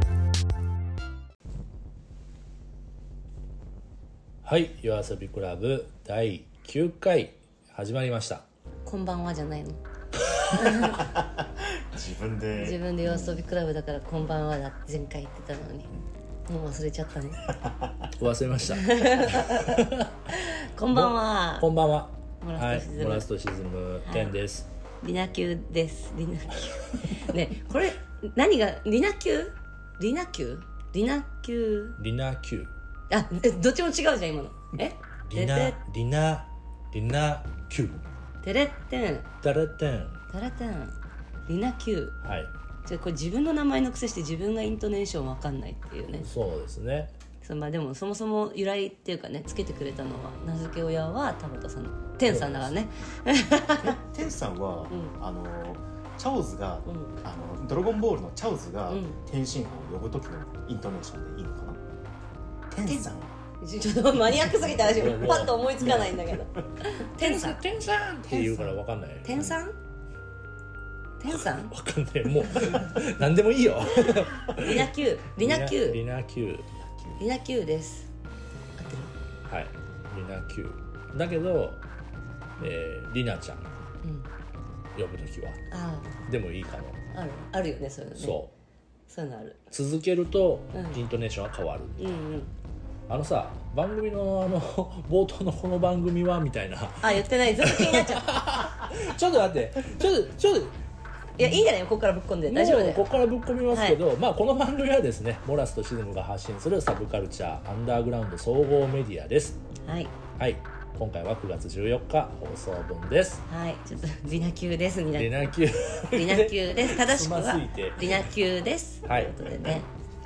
はい、夜遊びクラブ第9回始まりました。こんばんはじゃないの自分で 自分で夜遊びクラブだからこんばんはだって前回言ってたのにもう忘れちゃ ったね忘れました。 こんばんはこんばんは。モはラいスとシズ、ムモラスとシズム天です。リナ級ですリナ 級ねこれ何がリナ級リナ級リナ級リナ Q。あえどっちも違うじゃん今のえリナ、リナ、リナ Q。テレッテンダラテン。タラテンリナ級はい。じゃこれ自分の名前の癖して自分がイントネーションわかんないっていうねそうですね。そうまあでもそもそも由来っていうかねつけてくれたのは名付け親は田畑さん天さんだからね天さんは、うんあのチャオズが、うんあのドラゴンボールのチャオズが、うん天津飯を呼ぶ時のイントネーションでいいのかな天さんちょちょっとマニアックすぎて私パッと思いつかないんだけど天さん天さんって言うからわかんない。天さん天さんわかんない。もう、 何でもいいよ。リナ級リナリ級ナ Q。リナ級です合ってるはい。リナ Q。だけど、えー、リナちゃんうん呼ぶときは。あでもいいかも。ああるあるよねそういうのねそう。そういうのある続けるとうんイントネーションは変わる、うんうんあのさ番組のあ の冒頭のこの番組はみたいなあ言ってないずっと気になっちゃう ちょっと待ってちょっとちょっといやいいんじゃないここからぶっ込んで大丈夫だもうこよこからぶっ込みますけど、まあこの番組はですねモラスとシズムが発信するサブカルチャーアンダーグラウンド総合メディアですはいはい今回は9月14日放送分ですはいちょっとリナ級ですリナレナキュリナ級です正しくつまはずいてリナ級ですはいということでね